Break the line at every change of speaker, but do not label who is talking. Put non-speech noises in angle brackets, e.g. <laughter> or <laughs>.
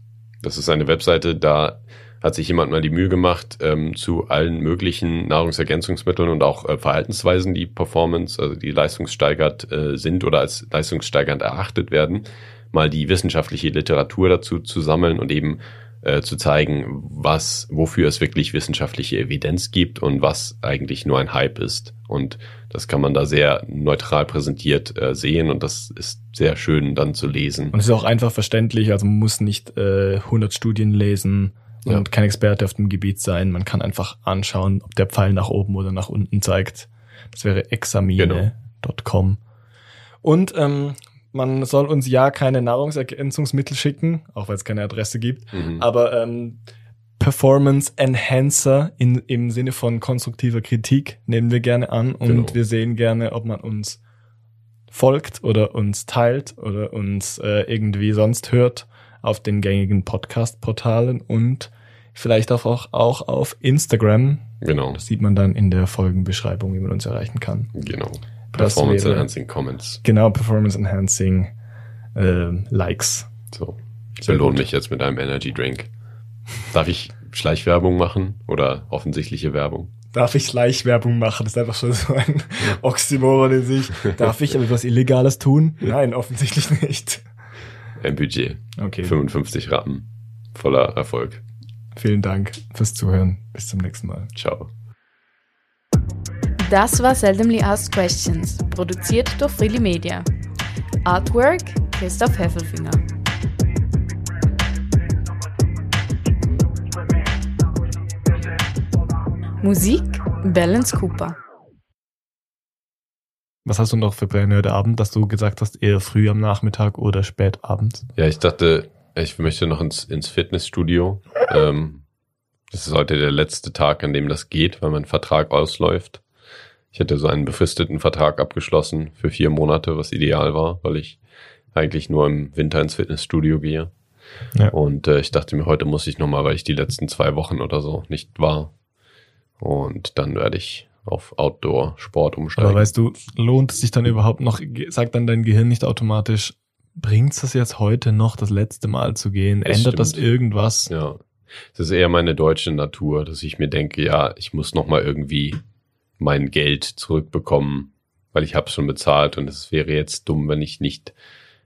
Das ist eine Webseite, da hat sich jemand mal die Mühe gemacht, ähm, zu allen möglichen Nahrungsergänzungsmitteln und auch äh, Verhaltensweisen, die Performance, also die leistungssteigert äh, sind oder als leistungssteigernd erachtet werden, mal die wissenschaftliche Literatur dazu zu sammeln und eben äh, zu zeigen, was, wofür es wirklich wissenschaftliche Evidenz gibt und was eigentlich nur ein Hype ist. Und das kann man da sehr neutral präsentiert äh, sehen und das ist sehr schön dann zu lesen.
Und es ist auch einfach verständlich, also man muss nicht äh, 100 Studien lesen und
Ja.
kein Experte auf dem Gebiet sein. Man kann einfach anschauen, ob der Pfeil nach oben oder nach unten zeigt. Das wäre examine.com. Und ähm, man soll uns ja keine Nahrungsergänzungsmittel schicken, auch weil es keine Adresse gibt.
Mhm.
Aber ähm, Performance Enhancer in, im Sinne von konstruktiver Kritik nehmen wir gerne an und
Genau.
wir sehen gerne, ob man uns folgt oder uns teilt oder uns äh, irgendwie sonst hört auf den gängigen Podcast-Portalen und vielleicht auch, auch, auch auf Instagram.
Genau.
Das sieht man dann in der Folgenbeschreibung, wie man uns erreichen kann.
Genau. Performance
wäre-
Enhancing Comments.
Genau, Performance Enhancing ähm, Likes.
So. Ich
Sehr
belohne
gut.
mich jetzt mit einem Energy Drink. Darf ich Schleichwerbung machen oder offensichtliche Werbung?
Darf ich Schleichwerbung machen? Das ist einfach schon so ein <laughs> Oxymoron in sich. Darf ich aber was Illegales tun? Nein, offensichtlich nicht.
Ein Budget.
Okay.
55 Rappen. Voller Erfolg.
Vielen Dank fürs Zuhören. Bis zum nächsten Mal.
Ciao.
Das war Seldomly Asked Questions, produziert durch Freely Media. Artwork Christoph Heffelfinger. Musik Balance Cooper.
Was hast du noch für Pläne heute Abend, dass du gesagt hast, eher früh am Nachmittag oder spät abends?
Ja, ich dachte, ich möchte noch ins, ins Fitnessstudio. Ähm, das ist heute der letzte Tag, an dem das geht, weil mein Vertrag ausläuft. Ich hätte so einen befristeten Vertrag abgeschlossen für vier Monate, was ideal war, weil ich eigentlich nur im Winter ins Fitnessstudio gehe. Ja. Und äh, ich dachte mir, heute muss ich nochmal, weil ich die letzten zwei Wochen oder so nicht war. Und dann werde ich auf Outdoor-Sport umsteigen.
Aber weißt du, lohnt es sich dann überhaupt noch, sagt dann dein Gehirn nicht automatisch, bringt es das jetzt heute noch das letzte Mal zu gehen? Es Ändert stimmt. das irgendwas?
Ja. Es ist eher meine deutsche Natur, dass ich mir denke, ja, ich muss noch mal irgendwie mein Geld zurückbekommen, weil ich habe schon bezahlt und es wäre jetzt dumm, wenn ich nicht